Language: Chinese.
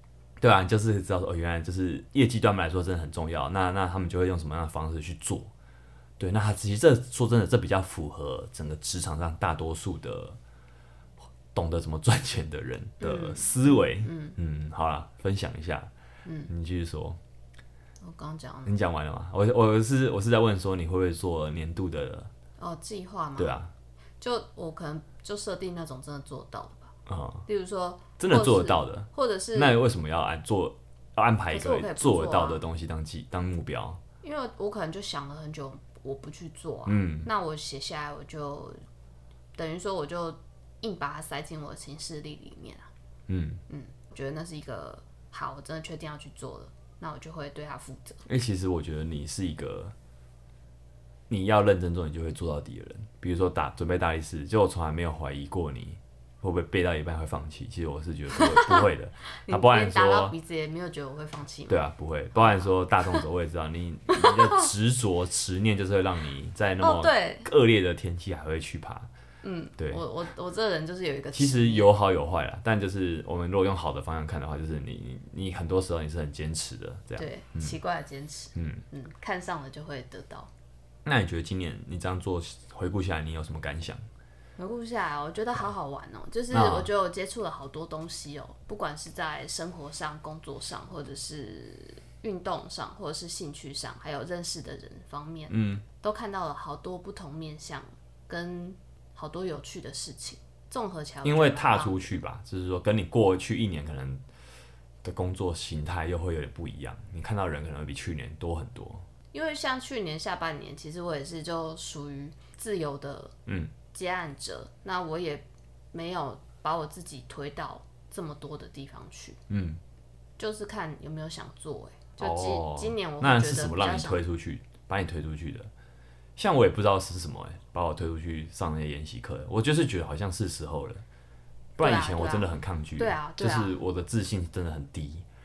对啊，就是知道说，哦，原来就是业绩对他们来说真的很重要。那那他们就会用什么样的方式去做？对，那他其实这说真的，这比较符合整个职场上大多数的懂得怎么赚钱的人的思维。嗯好了，分享一下。嗯，你继续说。哦，我刚刚讲了你讲完了吗？我我是我是在问说你会不会做年度的？哦，计划嘛，对啊，就我可能就设定那种真的做到的吧，啊、例如说真的或做得是到的，或者是那为什么要按做要安排一可是我个可以不做得做啊到的东西当计当目标？因为我可能就想了很久，我不去做啊，嗯那我写下来，我就等于说我就硬把它塞进我的行事历里面啊。嗯，我觉得那是一个好，我真的确定要去做了，那我就会对它负责。因为其实我觉得你是一个你要认真做，你就会做到底的人。比如说打准备大力士，就我从来没有怀疑过你会不会背到一半会放弃。其实我是觉得不 会啊不会的，你那包含你打到说。鼻子也没有觉得我会放弃嘛。对啊，不会。包含说大动作，我也知道你，你的执着、执念，就是会让你在那么哦，对，恶劣的天气还会去爬。嗯，对我我我这人就是有一个其实有好有坏啦，但就是我们如果用好的方向看的话，就是你你你很多时候你是很坚持的这样。对奇怪的坚持，嗯嗯，看上了就会得到。那你觉得今年你这样做回顾下来，你有什么感想？回顾下来，我觉得好好玩哦、就是啊我觉得我接触了好多东西哦、不管是在生活上、工作上，或者是运动上，或者是兴趣上，还有认识的人方面，嗯，都看到了好多不同面向跟好多有趣的事情，综合起来我觉得因蛮棒的，为踏出去吧，就是说跟你过去一年可能的工作形态又会有点不一样，你看到人可能会比去年多很多。因为像去年下半年，其实我也是就属于自由的嗯接案者，那我也没有把我自己推到这么多的地方去，嗯，就是看有没有想做、欸。就今、哦，今年我会那觉是得什么比较让你想，推出去，把你推出去的？像我也不知道是什么、欸，把我推出去上那些研习课的，我就是觉得好像是时候了，不然对啊以前对我啊真的很抗拒，对啊对啊就是我的自信真的很低，